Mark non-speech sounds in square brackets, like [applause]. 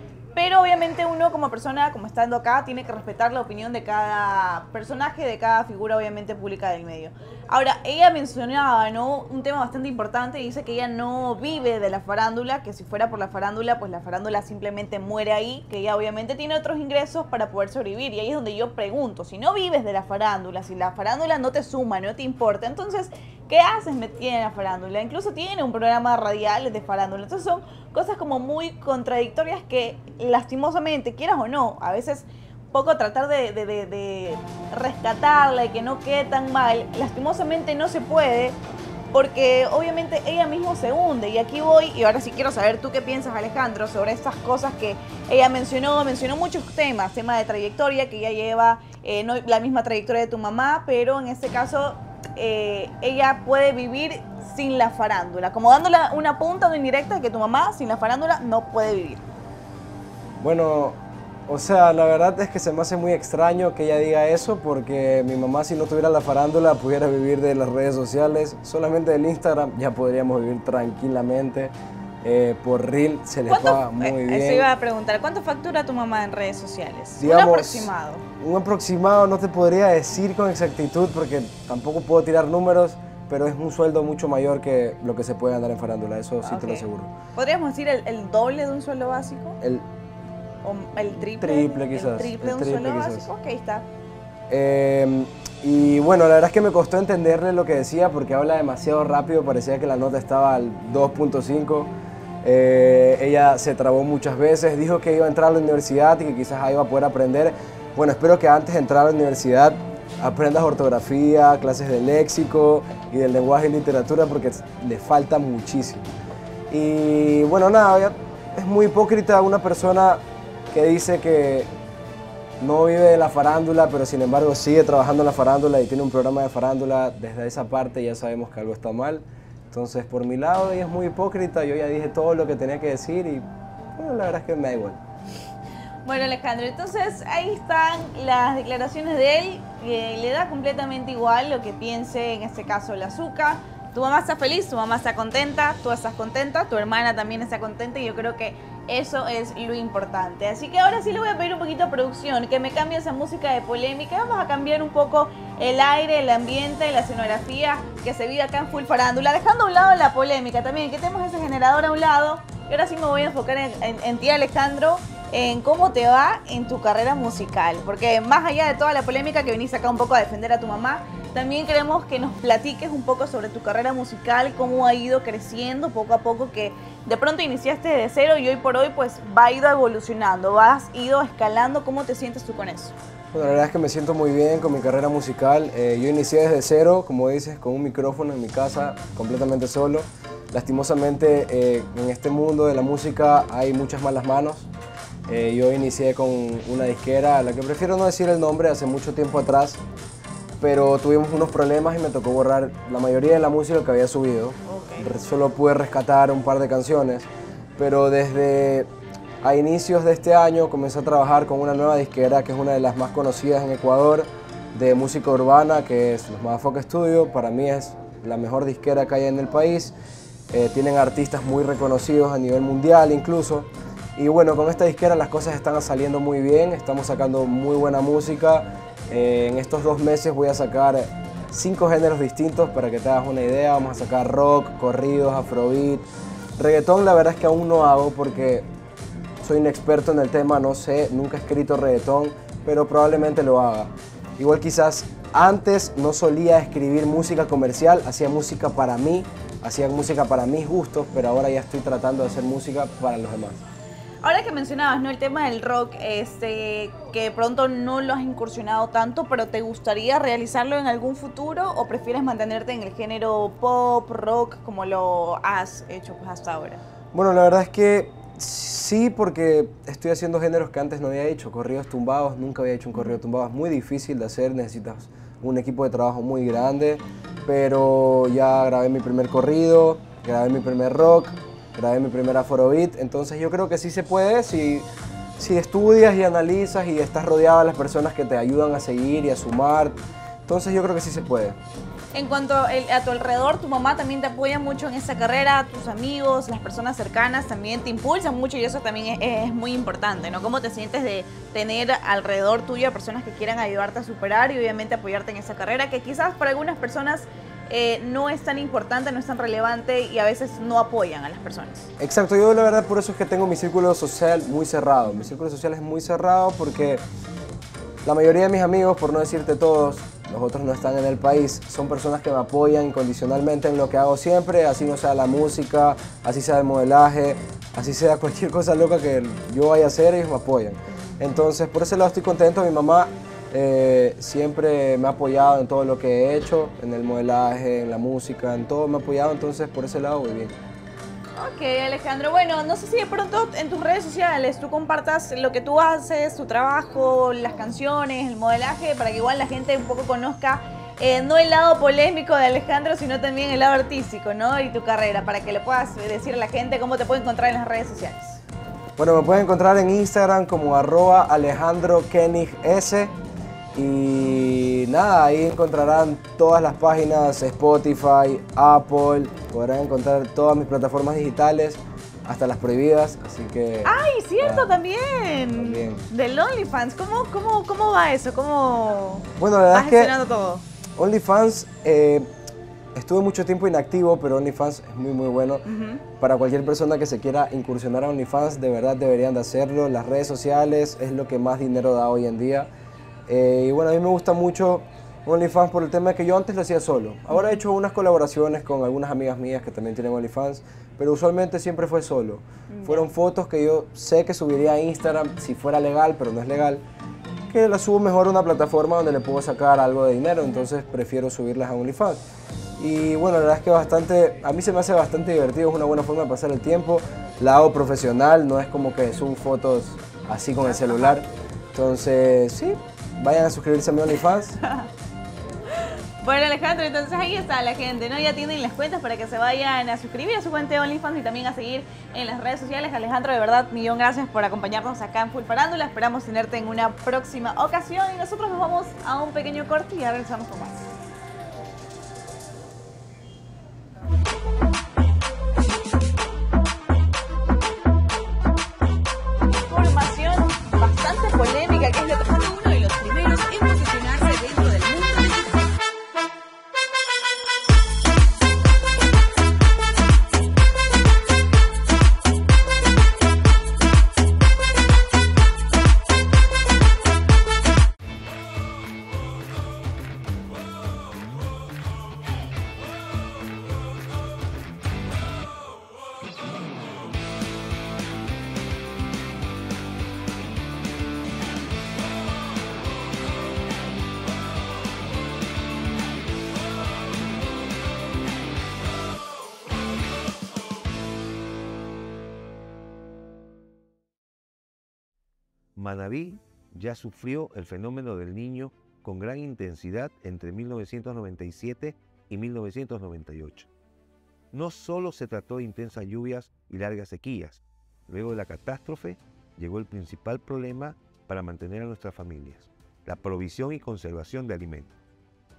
Pero obviamente uno como persona, como estando acá, tiene que respetar la opinión de cada personaje, de cada figura obviamente pública del medio. Ahora, ella mencionaba, ¿no? Un tema bastante importante, dice que ella no vive de la farándula, que si fuera por la farándula, pues la farándula simplemente muere ahí, que ella obviamente tiene otros ingresos para poder sobrevivir. Y ahí es donde yo pregunto, si no vives de la farándula, si la farándula no te suma, no te importa, entonces, ¿qué haces metida en la farándula? Incluso tiene un programa radial de farándula. Entonces son cosas como muy contradictorias que lastimosamente, quieras o no, a veces poco tratar de, rescatarla y que no quede tan mal, lastimosamente no se puede porque obviamente ella misma se hunde y aquí voy y ahora sí quiero saber tú qué piensas Alejandro sobre estas cosas que ella mencionó, mencionó muchos temas, tema de trayectoria que ella lleva, eh, no la misma trayectoria de tu mamá, pero en este caso eh, ella puede vivir sin la farándula? Como dándole una punta, una indirecta de que tu mamá sin la farándula no puede vivir. Bueno, o sea, la verdad es que se me hace muy extraño que ella diga eso porque mi mamá si no tuviera la farándula pudiera vivir de las redes sociales, solamente del Instagram ya podríamos vivir tranquilamente. Eh, por Reel se les va muy eh, bien. Eso iba a preguntar, ¿cuánto factura tu mamá en redes sociales? Digamos, un aproximado. Un aproximado no te podría decir con exactitud porque tampoco puedo tirar números, pero es un sueldo mucho mayor que lo que se puede ganar en farándula, eso sí te lo aseguro. ¿Podríamos decir el, el doble de un sueldo básico? El, ¿O el triple? Triple, El quizás, triple de el un triple, sueldo quizás. básico. Ok, está. Eh, y bueno, la verdad es que me costó entenderle lo que decía porque habla demasiado rápido, parecía que la nota estaba al 2.5. Eh, ella se trabó muchas veces, dijo que iba a entrar a la universidad y que quizás ahí iba a poder aprender. Bueno, espero que antes de entrar a la universidad aprendas ortografía, clases de léxico y del lenguaje y literatura porque le falta muchísimo. Y bueno, nada, es muy hipócrita una persona que dice que no vive de la farándula, pero sin embargo sigue trabajando en la farándula y tiene un programa de farándula. Desde esa parte ya sabemos que algo está mal. Entonces, por mi lado, ella es muy hipócrita. Yo ya dije todo lo que tenía que decir y bueno, la verdad es que me da igual. Bueno, Alejandro, entonces ahí están las declaraciones de él. que le da completamente igual lo que piense, en este caso, el azúcar. Tu mamá está feliz, tu mamá está contenta, tú estás contenta, tu hermana también está contenta y yo creo que eso es lo importante. Así que ahora sí le voy a pedir un poquito a producción que me cambie esa música de polémica. Vamos a cambiar un poco el aire, el ambiente, la escenografía que se vive acá en Full Farándula, dejando a un lado la polémica también, que tenemos ese generador a un lado. Y ahora sí me voy a enfocar en, en- ti, Alejandro, en cómo te va en tu carrera musical. Porque más allá de toda la polémica que viniste acá un poco a defender a tu mamá, también queremos que nos platiques un poco sobre tu carrera musical, cómo ha ido creciendo poco a poco, que de pronto iniciaste de cero y hoy por hoy pues va ido evolucionando, vas ido escalando. ¿Cómo te sientes tú con eso? Bueno, la verdad es que me siento muy bien con mi carrera musical. Eh, yo inicié desde cero, como dices, con un micrófono en mi casa, completamente solo. Lastimosamente, eh, en este mundo de la música hay muchas malas manos. Eh, yo inicié con una disquera, a la que prefiero no decir el nombre, hace mucho tiempo atrás, pero tuvimos unos problemas y me tocó borrar la mayoría de la música que había subido. Solo pude rescatar un par de canciones, pero desde a inicios de este año comencé a trabajar con una nueva disquera que es una de las más conocidas en Ecuador de música urbana, que es los Motherfucker Studio. Para mí es la mejor disquera que hay en el país. Eh, tienen artistas muy reconocidos a nivel mundial incluso. Y bueno, con esta disquera las cosas están saliendo muy bien, estamos sacando muy buena música. Eh, en estos dos meses voy a sacar cinco géneros distintos para que te hagas una idea. Vamos a sacar rock, corridos, afrobeat. Reggaetón la verdad es que aún no hago porque soy un experto en el tema, no sé, nunca he escrito reggaetón, pero probablemente lo haga. Igual quizás antes no solía escribir música comercial, hacía música para mí, hacía música para mis gustos, pero ahora ya estoy tratando de hacer música para los demás. Ahora que mencionabas, ¿no? El tema del rock, este, que de pronto no lo has incursionado tanto, pero ¿te gustaría realizarlo en algún futuro o prefieres mantenerte en el género pop, rock, como lo has hecho pues, hasta ahora? Bueno, la verdad es que sí, porque estoy haciendo géneros que antes no había hecho, corridos tumbados, nunca había hecho un corrido tumbado, es muy difícil de hacer, necesitas un equipo de trabajo muy grande, pero ya grabé mi primer corrido, grabé mi primer rock, grabé mi primer afrobeat, entonces yo creo que sí se puede si, si estudias y analizas y estás rodeado de las personas que te ayudan a seguir y a sumar, entonces yo creo que sí se puede. En cuanto a tu alrededor, tu mamá también te apoya mucho en esta carrera, tus amigos, las personas cercanas también te impulsan mucho y eso también es, es muy importante, ¿no? ¿Cómo te sientes de tener alrededor tuyo a personas que quieran ayudarte a superar y obviamente apoyarte en esa carrera que quizás para algunas personas eh, no es tan importante, no es tan relevante y a veces no apoyan a las personas? Exacto, yo la verdad por eso es que tengo mi círculo social muy cerrado. Mi círculo social es muy cerrado porque la mayoría de mis amigos, por no decirte todos, los otros no están en el país, son personas que me apoyan incondicionalmente en lo que hago siempre, así no sea la música, así sea el modelaje, así sea [laughs] cualquier cosa loca que yo vaya a hacer, ellos me apoyan. Entonces, por ese lado estoy contento. Mi mamá eh, siempre me ha apoyado en todo lo que he hecho, en el modelaje, en la música, en todo me ha apoyado, entonces por ese lado muy bien. Ok, Alejandro. Bueno, no sé si de pronto en tus redes sociales tú compartas lo que tú haces, tu trabajo, las canciones, el modelaje, para que igual la gente un poco conozca eh, no el lado polémico de Alejandro, sino también el lado artístico, ¿no? Y tu carrera, para que le puedas decir a la gente cómo te puede encontrar en las redes sociales. Bueno, me pueden encontrar en Instagram como arroba Alejandro S. Y nada, ahí encontrarán todas las páginas, Spotify, Apple, podrán encontrar todas mis plataformas digitales, hasta las prohibidas, así que... ¡Ay, cierto, también! también! Del OnlyFans, ¿Cómo, cómo, cómo va eso? ¿Cómo bueno, la verdad es que todo? OnlyFans, eh, estuve mucho tiempo inactivo, pero OnlyFans es muy, muy bueno. Para cualquier persona que se quiera incursionar a OnlyFans, de verdad deberían de hacerlo. Las redes sociales es lo que más dinero da hoy en día. Eh, y bueno, a mí me gusta mucho OnlyFans por el tema de que yo antes lo hacía solo. Ahora he hecho unas colaboraciones con algunas amigas mías que también tienen OnlyFans, pero usualmente siempre fue solo. Fueron fotos que yo sé que subiría a Instagram si fuera legal, pero no es legal, que las subo mejor a una plataforma donde le puedo sacar algo de dinero, entonces prefiero subirlas a OnlyFans. Y bueno, la verdad es que bastante, a mí se me hace bastante divertido, es una buena forma de pasar el tiempo. La hago profesional, no es como que subo fotos así con el celular. Entonces, sí, vayan a suscribirse a mi OnlyFans. [laughs] Bueno, Alejandro, entonces ahí está la gente, ¿no? Ya tienen las cuentas para que se vayan a suscribir a su cuenta de OnlyFans y también a seguir en las redes sociales. Alejandro, de verdad, millón gracias por acompañarnos acá en Full Farándula. Esperamos tenerte en una próxima ocasión y nosotros nos vamos a un pequeño corte y ya regresamos con más. Manaví ya sufrió el fenómeno del niño con gran intensidad entre 1997 y 1998. No solo se trató de intensas lluvias y largas sequías, luego de la catástrofe llegó el principal problema para mantener a nuestras familias, la provisión y conservación de alimentos.